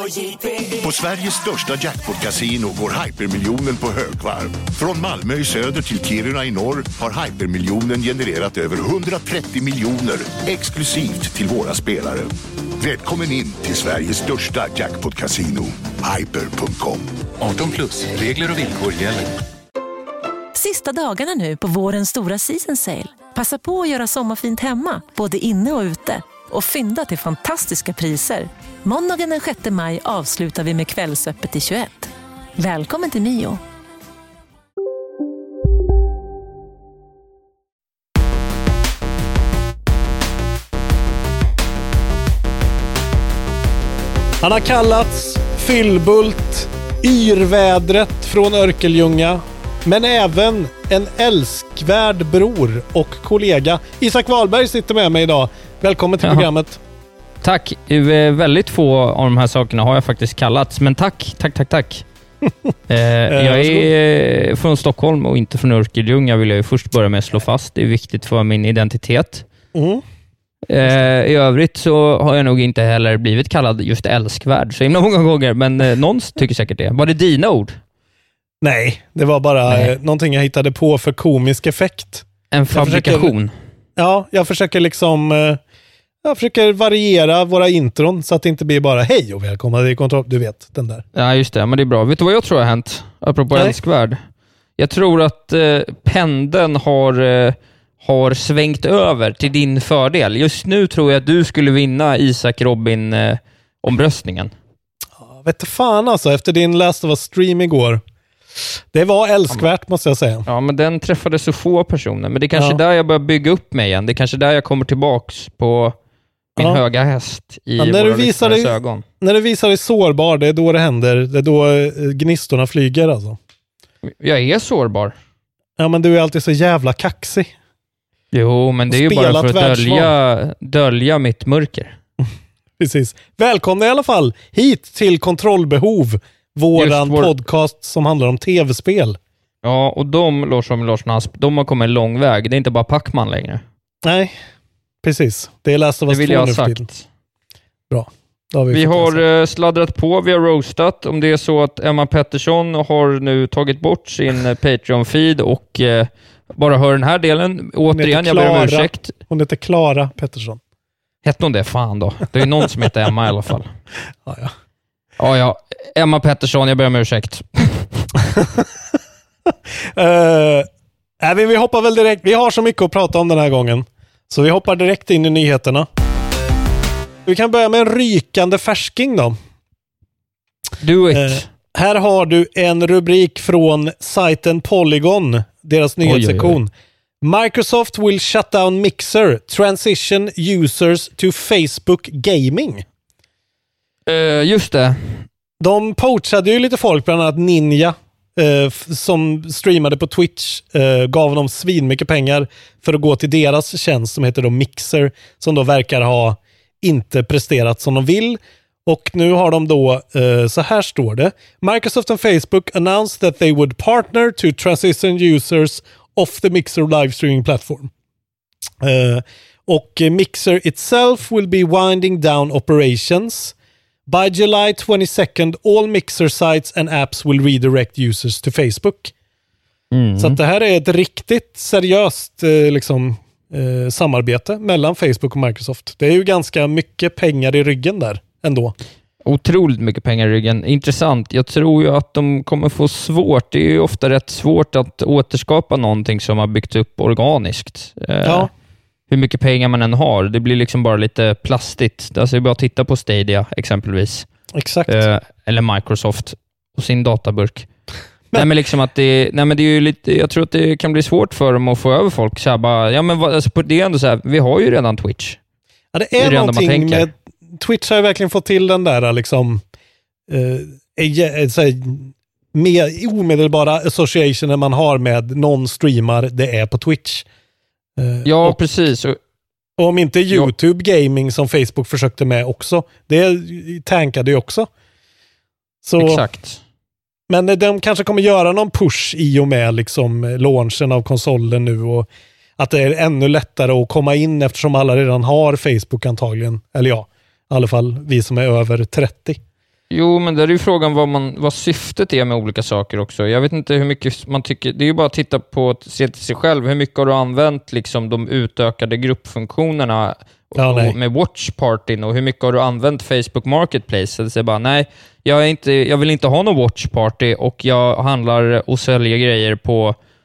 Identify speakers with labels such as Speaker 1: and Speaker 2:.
Speaker 1: På Sveriges största jackpot-kasino går hypermiljonen på högvarv. Från Malmö i söder till Kiruna i norr har hypermiljonen genererat över 130 miljoner exklusivt till våra spelare. Välkommen in till Sveriges största jackpot-kasino, hyper.com.
Speaker 2: 18 plus, regler och villkor gäller.
Speaker 3: Sista dagarna nu på vårens stora season sale. Passa på att göra sommarfint hemma, både inne och ute. Och fynda till fantastiska priser. Måndagen den 6 maj avslutar vi med Kvällsöppet i 21. Välkommen till Mio.
Speaker 4: Han har kallats Fyllbult, Yrvädret från Örkeljunga, men även en älskvärd bror och kollega. Isak Wahlberg sitter med mig idag. Välkommen till
Speaker 5: Jaha.
Speaker 4: programmet.
Speaker 5: Tack. Eh, Väldigt få av de här sakerna har jag faktiskt kallats, men tack, tack, tack, tack. eh, jag är eh, från Stockholm och inte från Örkelljunga, vill jag ju först börja med att slå fast. Det är viktigt för min identitet.
Speaker 4: Mm.
Speaker 5: Eh, I övrigt så har jag nog inte heller blivit kallad just älskvärd så himla många gånger, men eh, någon tycker säkert det. Var det dina ord?
Speaker 4: Nej, det var bara
Speaker 5: Nej.
Speaker 4: eh, någonting jag hittade på för komisk effekt.
Speaker 5: En
Speaker 4: försöker-
Speaker 5: fabrikation?
Speaker 4: Ja, jag försöker liksom... Eh, jag försöker variera våra intron så att det inte blir bara hej och välkomna till kontroll. Du vet, den där.
Speaker 5: Ja, just det. Men det är bra. Vet du vad jag tror har hänt? Apropå
Speaker 4: Nej.
Speaker 5: älskvärd. Jag tror att eh, pendeln har, eh, har svängt över till din fördel. Just nu tror jag att du skulle vinna Isak Robin eh.
Speaker 4: Ja, vet fan alltså, efter din Last of Us-stream igår. Det var älskvärt måste jag säga.
Speaker 5: Ja, men den träffade så få personer. Men det är kanske
Speaker 4: Ja.
Speaker 5: där jag börjar bygga upp mig igen. Det är kanske där jag kommer tillbaks på min
Speaker 4: Ja.
Speaker 5: höga häst i
Speaker 4: Ja, när
Speaker 5: våra
Speaker 4: du visar dig-
Speaker 5: ögon.
Speaker 4: När du visar dig sårbar, det är då det händer. Det är då eh, gnistorna flyger alltså.
Speaker 5: Jag är sårbar.
Speaker 4: Ja, men du är alltid så jävla kaxig.
Speaker 5: Jo, men det är ju bara för att dölja, dölja mitt mörker.
Speaker 4: Precis. Välkomna i alla fall hit till Kontrollbehov, våran
Speaker 5: vår-
Speaker 4: podcast som handlar om tv-spel.
Speaker 5: Ja, och de, Larsson Larsson Asp, de har kommit en lång väg. Det är inte bara Pacman längre.
Speaker 4: Nej, precis. Det är Last of
Speaker 5: Det
Speaker 4: Us
Speaker 5: vill
Speaker 4: 2
Speaker 5: jag ha sagt.
Speaker 4: Det har vi,
Speaker 5: Vi har eh, sladdrat på, vi har roastat. Om det är så att Emma Pettersson har nu tagit bort sin Patreon-feed och eh, bara hör den här delen. Återigen, jag ber om ursäkt.
Speaker 4: Hon heter Klara Pettersson.
Speaker 5: Hette hon det? Fan då. Det är någon som heter Emma i alla fall.
Speaker 4: Ja, ja.
Speaker 5: Ja, ja. Emma Pettersson, jag ber om ursäkt.
Speaker 4: Eh, nej, vi hoppar väl direkt. Vi har så mycket att prata om den här gången. Så vi hoppar direkt in i nyheterna. Vi kan börja med en rykande färsking då.
Speaker 5: Do it.
Speaker 4: Eh, här har du en rubrik från sajten Polygon, deras
Speaker 5: oj, oj.
Speaker 4: nyhetssektion. Microsoft will shut down Mixer, transition users to Facebook gaming.
Speaker 5: Eh, just det.
Speaker 4: De poachade ju lite folk, bland annat Ninja, eh, som streamade på Twitch, eh, gav dem svinmycket pengar för att gå till deras tjänst som heter då Mixer, som då verkar ha inte presterat som de vill. Och nu har de då, eh, så här står det, Microsoft and Facebook announced that they would partner to transition users off the Mixer live streaming platform. Eh, och Mixer itself will be winding down operations. By July 22nd, all Mixer sites and apps will redirect users to Facebook.
Speaker 5: Mm.
Speaker 4: Så att det här är ett riktigt seriöst eh, liksom, eh, samarbete mellan Facebook och Microsoft. Det är ju ganska mycket pengar i ryggen där ändå.
Speaker 5: Otroligt mycket pengar i ryggen. Intressant. Jag tror ju att de kommer få svårt. Det är ju ofta rätt svårt att återskapa någonting som har byggts upp organiskt. Eh,
Speaker 4: Ja.
Speaker 5: Hur mycket pengar man än har. Det blir liksom bara lite plastigt. Alltså, det är bara att titta på Stadia exempelvis.
Speaker 4: Exakt.
Speaker 5: Eh, eller Microsoft och sin databurk. nej, men liksom att det, nej, men det är ju lite, jag tror att det kan bli svårt för dem att få över folk. Så bara, ja, men vad, alltså, det är ändå så här, vi har ju redan Twitch.
Speaker 4: Ja, det
Speaker 5: är
Speaker 4: är
Speaker 5: det man
Speaker 4: någonting med... Twitch har ju verkligen fått till den där liksom... Eh, eh, så här, med omedelbara associationen man har med någon streamar, det är på Twitch. Eh,
Speaker 5: Ja,
Speaker 4: och,
Speaker 5: precis. Och,
Speaker 4: om inte
Speaker 5: Ja.
Speaker 4: YouTube Gaming som Facebook försökte med också, det tankade ju också. Så,
Speaker 5: Exakt.
Speaker 4: Men eh, de kanske kommer göra någon push i och med liksom launchen av konsolen nu och att det är ännu lättare att komma in eftersom alla redan har Facebook antagligen. Eller ja, i alla fall vi som är över 30.
Speaker 5: Jo, men där är ju frågan vad, man, vad syftet är med olika saker också. Jag vet inte hur mycket man tycker... Det är ju bara att titta på, se till sig själv. Hur mycket har du använt liksom, de utökade gruppfunktionerna
Speaker 4: Ja,
Speaker 5: med Watch Partyn och hur mycket har du använt Facebook Marketplace? Det säger bara, nej, jag, är inte, jag vill inte ha någon Watch Party och jag handlar och säljer grejer på,